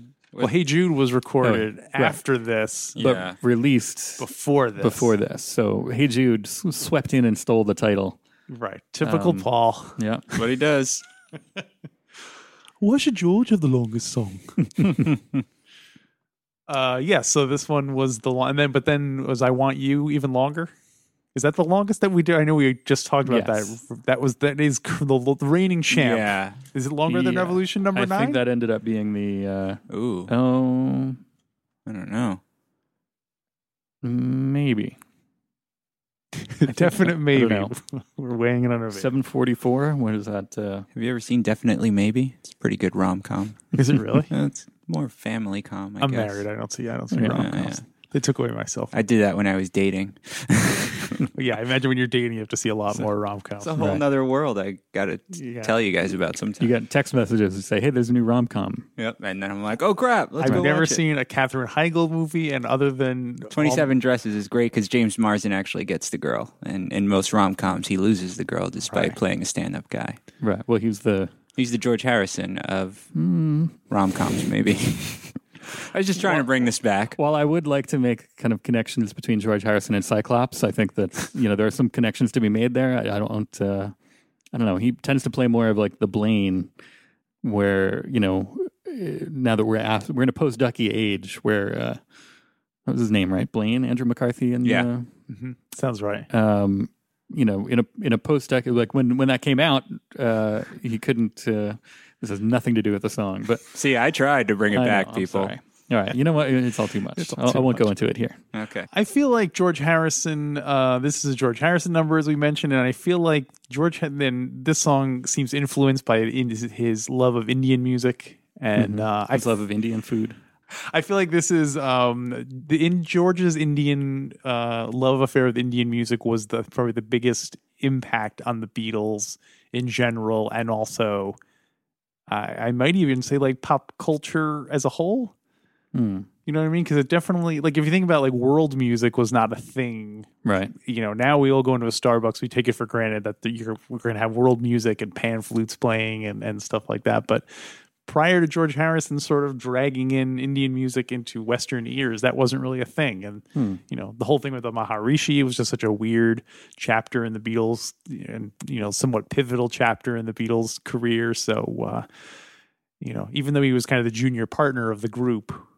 well Hey Jude was Oh, recorded after this Yeah. but released before this before this. So Hey Jude s- swept in and stole the title. Um, right typical Paul. Yeah, what he does. Why should George have the longest song? uh yeah, so this one was the long and then but then was I Want You even longer? Is that the longest that we do? I know we just talked about Yes. that. That was that is cr- the, the reigning champ. Yeah. Is it longer than Yeah. Revolution number I nine? think that ended up being the Ooh, uh, oh I don't know. maybe. Definite maybe. know. We're weighing in on a Seven forty four. What is that? Uh, Have you ever seen Definitely Maybe? It's a pretty good rom com. Is it really? it's more family com. I I'm guess. married. I don't see. I don't see Yeah, rom yeah. coms. They took away myself. I did that when I was dating. yeah, I imagine when you're dating, you have to see a lot more rom coms. It's a whole Right. nother world I got to Yeah. tell you guys about sometime. you got text messages that say, "Hey, there's a new rom com." yep. And then I'm like, oh crap, let's I've go never watch it. seen a Katherine Heigl movie, and other than 27 Dresses is great because James Marsden actually gets the girl. And in most rom coms, he loses the girl despite playing a stand up guy. Right. Well, he's the Hmm. He's the George Harrison of rom coms, maybe. I was just trying to bring this back. While I would like to make kind of connections between George Harrison and Cyclops, I think that you know there are some connections to be made there. I, I don't, uh, I don't know. He tends to play more of like the Blaine, where you know eh, now that we're af- we're in a post Ducky age where uh, that was his name, right? Blaine, Andrew McCarthy, and Yeah. Sounds right. uh, um, you know, in a in a post Ducky like when when that came out, uh, he couldn't. Uh, this has nothing to do with the song, but See, I tried to bring it I know, back, I'm people. sorry. All right, you know what? It's all too much. I'll- I won't go into it here. Okay. I feel like George Harrison. Uh, this is a George Harrison number, as we mentioned, and I feel like George. had- Then this song seems influenced by in- his love of Indian music, and uh, I His love of Indian food. I feel like this is um, the in George's Indian uh, love affair with Indian music was the probably the biggest impact on the Beatles in general, and also I, I might even say like pop culture as a whole. You know what I mean? Because it definitely like if you think about like world music was not a thing. Right. You know, now we all go into a Starbucks, we take it for granted that the, you're, we're going to have world music and pan flutes playing and, and stuff like that. But prior to George Harrison sort of dragging in Indian music into Western ears, that wasn't really a thing. And you know, the whole thing with the Maharishi was just such a weird chapter in the Beatles, and you know, somewhat pivotal chapter in the Beatles' career. So, uh, you know, even though he was kind of the junior partner of the group,